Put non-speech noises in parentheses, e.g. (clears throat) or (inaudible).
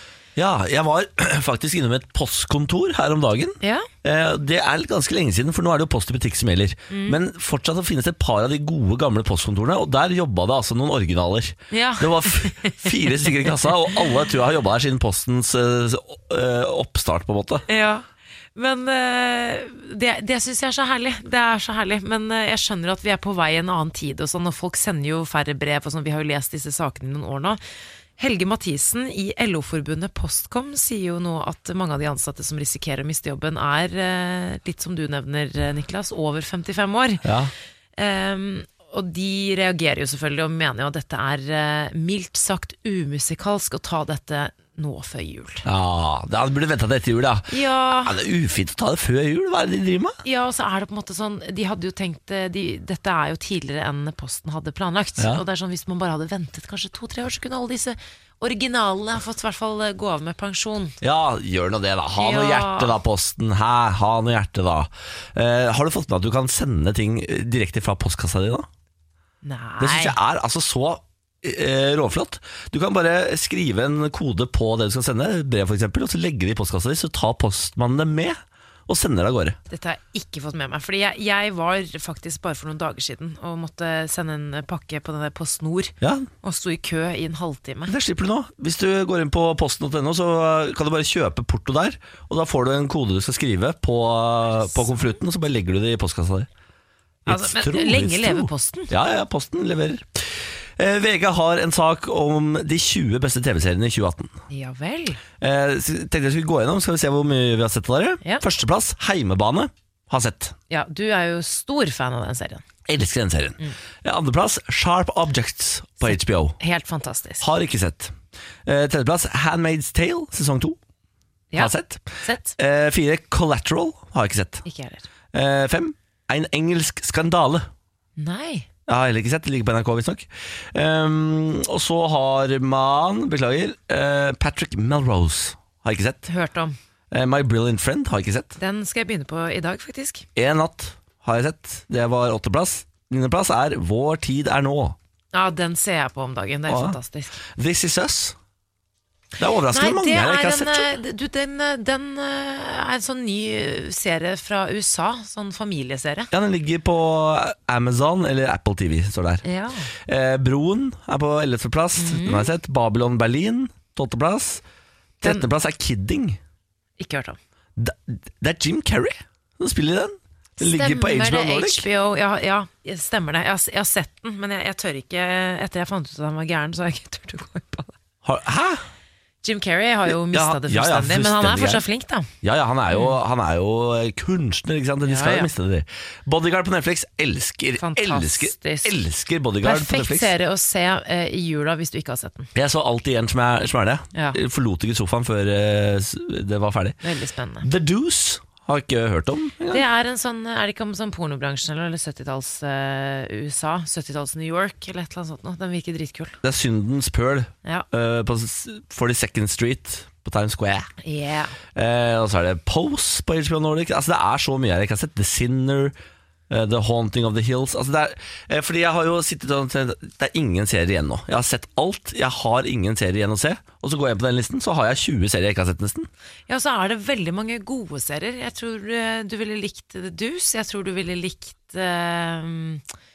Ja, jeg var (clears throat) faktisk innom et postkontor her om dagen. Ja, Eh, Det er ganske lenge siden, for nå er det jo post i butikk som gjelder. Men fortsatt så finnes det et par av de gode, gamle postkontorene, og der jobba det altså noen originaler. Ja. Det var f- fire stykker i kassa, og alle tror jeg har jobba her siden postens eh, s- eh, oppstart, på en måte. ja. Men eh, det, det syns jeg er så herlig. Det er så herlig. Men eh, jeg skjønner at vi er på vei i en annen tid, og sånn, og folk sender jo færre brev. Og sånn. Vi har jo lest disse sakene i noen år nå. Helge Mathisen i LO-forbundet Postkom sier jo nå at mange av de ansatte som risikerer å miste jobben, er, eh, litt som du nevner, eh, Niklas, over 55 år. Ja. Ehm, og de reagerer jo selvfølgelig og mener jo at dette er eh, mildt sagt umusikalsk å ta dette nå før jul. ja da burde venta til etter jul, ja. Ja, ja. Det er ufint å ta det før jul, hva er det de driver med? ja, og så er det på en måte sånn De hadde jo tenkt eh, de, Dette er jo tidligere enn Posten hadde planlagt. Ja. Og det er sånn Hvis man bare hadde ventet kanskje to-tre år, så kunne alle disse originalene ha fått i hvert fall eh, gå av med pensjon. Ja, gjør nå det, da. Ha noe Ja. hjerte, da, Posten. Hæ, ha noe hjerte, da. Eh, har du fått med at du kan sende ting eh, direkte fra postkassa di, da? Nei. Det syns jeg er altså så eh, råflott. Du kan bare skrive en kode på det du skal sende, et brev f.eks., og så legge det i postkassa di, så tar postmannen det med. og sender det av gårde. Dette har jeg ikke fått med meg. Fordi jeg, jeg var faktisk bare for noen dager siden og måtte sende en pakke på, den der, på snor. Ja, Og sto i kø i en halvtime. Det slipper du nå. Hvis du går inn på posten.no, så eh, kan du bare kjøpe porto der. Og da får du en kode du skal skrive på, eh, på konvolutten, og så bare legger du det i postkassa di. Altså, men Livstro, lenge livstro. leve Posten. Ja, ja, Posten leverer. Eh, VG har en sak om de 20 beste TV-seriene i 2018. Ja vel. Eh, så tenkte jeg skulle gå gjennom, skal vi se hvor mye vi har sett av dere. Ja. Førsteplass, Heimebane. Har sett. Ja, du er jo stor fan av den serien. Elsker den serien. Mm. Eh, Andreplass, Sharp Objects på HBO. Helt fantastisk. Har ikke sett. Eh, Tredjeplass, Handmaid's Tale sesong to. Ja, Har sett. sett. Eh, fire, Collateral. Har ikke sett. Ikke jeg heller. Eh, fem, En engelsk skandale. Nei. Jeg har heller ikke sett, det ligger på NRK visstnok. Um, og så har man, beklager, eh, Patrick Melrose. Har ikke sett. Hørt om. Eh, My Brilliant Friend har ikke sett. Den skal jeg begynne på i dag, faktisk. Én natt har jeg sett. Det var åtteplass. Niendeplass er Vår tid er nå. Ja, den ser jeg på om dagen. Det er Å, ja. fantastisk. This is us. Det er overraskende mange det jeg ikke har en, sett. skjønner eh, du, den, eh, den eh, er en sånn ny eh, serie fra USA. Sånn familieserie. du. Ja, Den ligger på Amazon eller Apple TV, står det her. Ja. Eh, Broen er på 11. plass. Mhm. Den har jeg sett. Babylon Berlin, 12. plass. 13. plass er Kidding. Ikke hørt om. Da- Det er Jim Carrey som spiller i den. Den ligger på HBO Nordic. HBO? Ja, ja, stemmer det. Jeg, har- jeg har sett den, men jeg, jeg tør ikke Etter jeg fant ut at han var gæren, så har jeg ikke turt å gå inn på det. Har- Hæ? Jim Carrey har jo mista det ja, ja, fullstendig, men han fullstendig er gæren. fortsatt flink, da. Ja, ja, han er jo, han er jo eh, kunstner, ikke sant? De skal Mm. Ja, jo ja. miste det. Bodyguard på Netflix. Elsker, elsker, Fantastisk. elsker Bodyguard på Perfekt Netflix. serie å se eh, i jula hvis du ikke har sett den. Jeg så alltid en som er, som er det. Ja. Forlot ikke sofaen før eh, s- det var ferdig. Veldig spennende. The Deuce har jeg ikke hørt om. engang. Det er en sånn, er det ikke om sånn pornobransjen eller, eller 70-talls eh, USA? 70-talls New York eller et eller annet sånt noe. Den virker dritkul. Det er Syndens Pøl Ja. eh, på s- 42nd Street på Times Square. Yeah. Eh, og så er det Pose på HBO Nordic. Altså, det er så mye her jeg ikke har sett. The Sinner, eh, The Haunting of the Hills. Altså, det er, eh, fordi jeg har jo sittet og tenkt det er ingen serier igjen nå. Jeg har sett alt. Jeg har ingen serier igjen å se. Og så går jeg inn på den listen, så har jeg 20 serier jeg ikke har sett, nesten. Ja, så er det veldig mange gode serier. Jeg tror eh, du ville likt The Deuce. Jeg tror du ville likt eh,